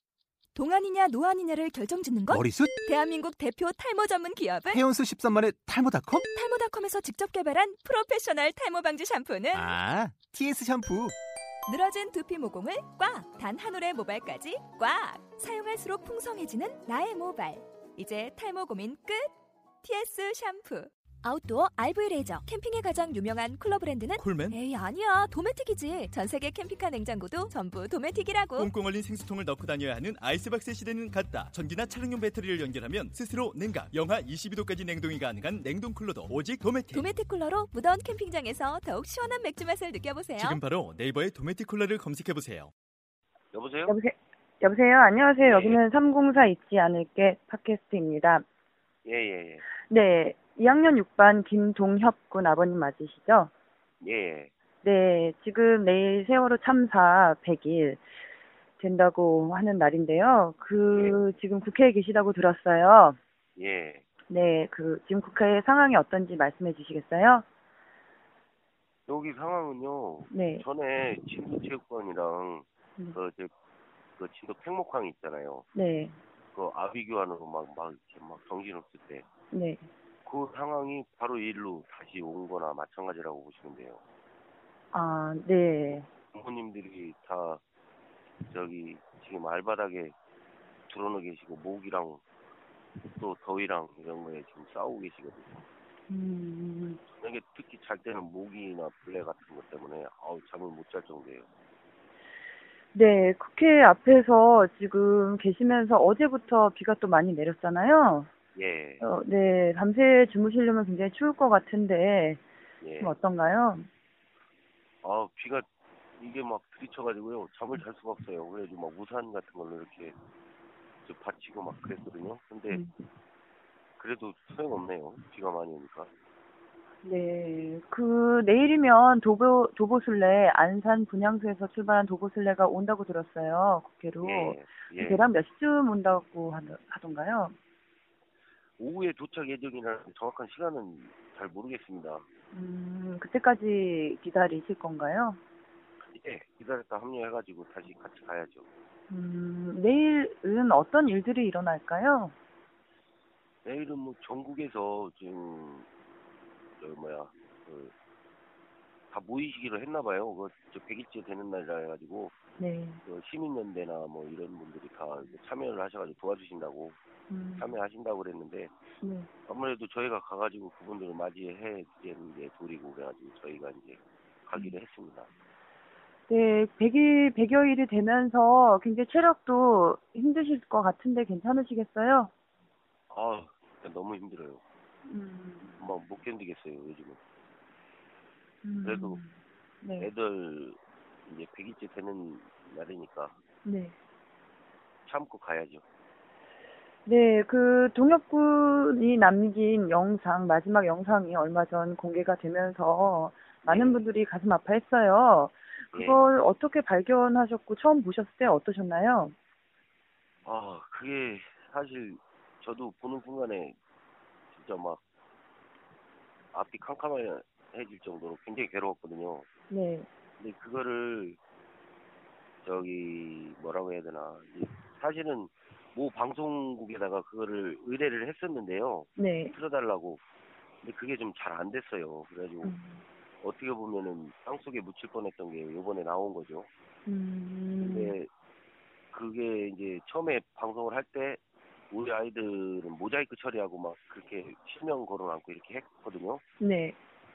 동안이냐 노안이냐를 결정짓는 건 머리숱 대한민국 대표 탈모 전문 기업은 헤어스 13만의 탈모닷컴 탈모닷컴에서 직접 개발한 프로페셔널 탈모 방지 샴푸는 아 TS 샴푸 늘어진 두피 모공을 꽉 단 한 올의 모발까지 꽉 사용할수록 풍성해지는 나의 모발 이제 탈모 고민 끝 TS 샴푸 아웃도어 RV 레저 캠핑에 가장 유명한 쿨러 브랜드는 콜맨? 에이 아니야 도메틱이지 전 세계 캠핑카 냉장고도 전부 도메틱이라고 꽁꽁 얼린 생수통을 넣고 다녀야 하는 아이스박스 시대는 갔다. 전기나 차량용 배터리를 연결하면 스스로 냉각, 영하 22도까지 냉동이 가능한 냉동 쿨러도 오직 도메틱. 도메틱 쿨러로 무더운 캠핑장에서 더욱 시원한 맥주 맛을 느껴보세요. 지금 바로 네이버에 도메틱 쿨러를 검색해 보세요. 여보세요? 여보세요? 여보세요? 안녕하세요. 여기는 304 잊지 않을게 팟캐스트입니다. 예, 예, 예. 네. 2학년 6반 김동협 군 아버님 맞으시죠? 예, 예. 네. 지금 내일 세월호 참사 100일 된다고 하는 날인데요. 그, 지금 국회에 계시다고 들었어요. 예. 네. 그, 지금 국회 상황이 어떤지 말씀해 주시겠어요? 여기 상황은요. 네. 전에 진도체육관이랑 네. 그, 저, 그 진도 팽목항 있잖아요. 네. 그 아비규환으로 막, 막, 이렇게 막 정신없을 때. 네. 그 상황이 바로 일로 다시 온 거나 마찬가지라고 보시면 돼요. 아, 네. 부모님들이 다 저기 지금 알바닥에 드러누 계시고 모기랑 또 더위랑 이런 거에 지금 싸우고 계시거든요. 음, 이게 특히 잘 때는 모기나 블레 같은 것 때문에 아우 잠을 못 잘 정도예요. 네, 국회 앞에서 지금 계시면서 어제부터 비가 또 많이 내렸잖아요. 예, 어, 네, 밤새 주무시려면 굉장히 추울 것 같은데 예. 좀 어떤가요? 아, 비가 이게 막 들이쳐가지고요. 잠을 잘 수가 없어요. 그래가지고 막 우산 같은 걸로 이렇게 저 받치고 막 그랬거든요. 근데 음. 그래도 소용없네요. 비가 많이 오니까. 네, 그 내일이면 도보 도보순례 안산 분향소에서 출발한 도보순례가 온다고 들었어요. 국회로. 예, 예. 대략 몇 시쯤 온다고 하- 하던가요? 오후에 도착 예정이라는 정확한 시간은 잘 모르겠습니다. 음, 그때까지 기다리실 건가요? 예, 기다렸다 합류해가지고 다시 같이 가야죠. 음, 내일은 어떤 일들이 일어날까요? 내일은 뭐 전국에서 지금 저 뭐야 그, 다 모이시기로 했나봐요. 그저 100일째 되는 날이라 해가지고 네. 그 시민연대나 뭐 이런 분들이 다 이제 참여를 하셔가지고 도와주신다고 음, 참여하신다고 그랬는데 네. 아무래도 저희가 가가지고 그분들을 맞이해 드리는 게 도리고 그래가지고 저희가 이제 음. 가기로 했습니다. 네, 100일, 100여일이 되면서 굉장히 체력도 힘드실 것 같은데 괜찮으시겠어요? 아 진짜 너무 힘들어요. 음, 막 못 견디겠어요 요즘은. 음, 그래도 네, 애들 이제 100일째 되는 날이니까 네. 참고 가야죠. 네, 그 동혁군이 남긴 영상, 마지막 영상이 얼마 전 공개가 되면서 네. 많은 분들이 가슴 아파했어요. 예. 그걸 어떻게 발견하셨고 처음 보셨을 때 어떠셨나요? 아, 그게 사실 저도 보는 순간에 진짜 막 앞이 캄캄해질 정도로 굉장히 괴로웠거든요. 네, 근데 그거를 저기 뭐라고 해야 되나 이제 사실은 모 방송국에다가 그거를 의뢰를 했었는데요. 네. 틀어달라고. 근데 그게 좀 잘 안 됐어요. 그래가지고 음, 어떻게 보면은 땅속에 묻힐 뻔했던 게 요번에 나온 거죠. 음, 근데 예, 그게 이제 처음에 방송을 할 때 우리 아이들은 모자이크 처리하고 막 그렇게 실명 걸어놓고 이렇게 했거든요. 네,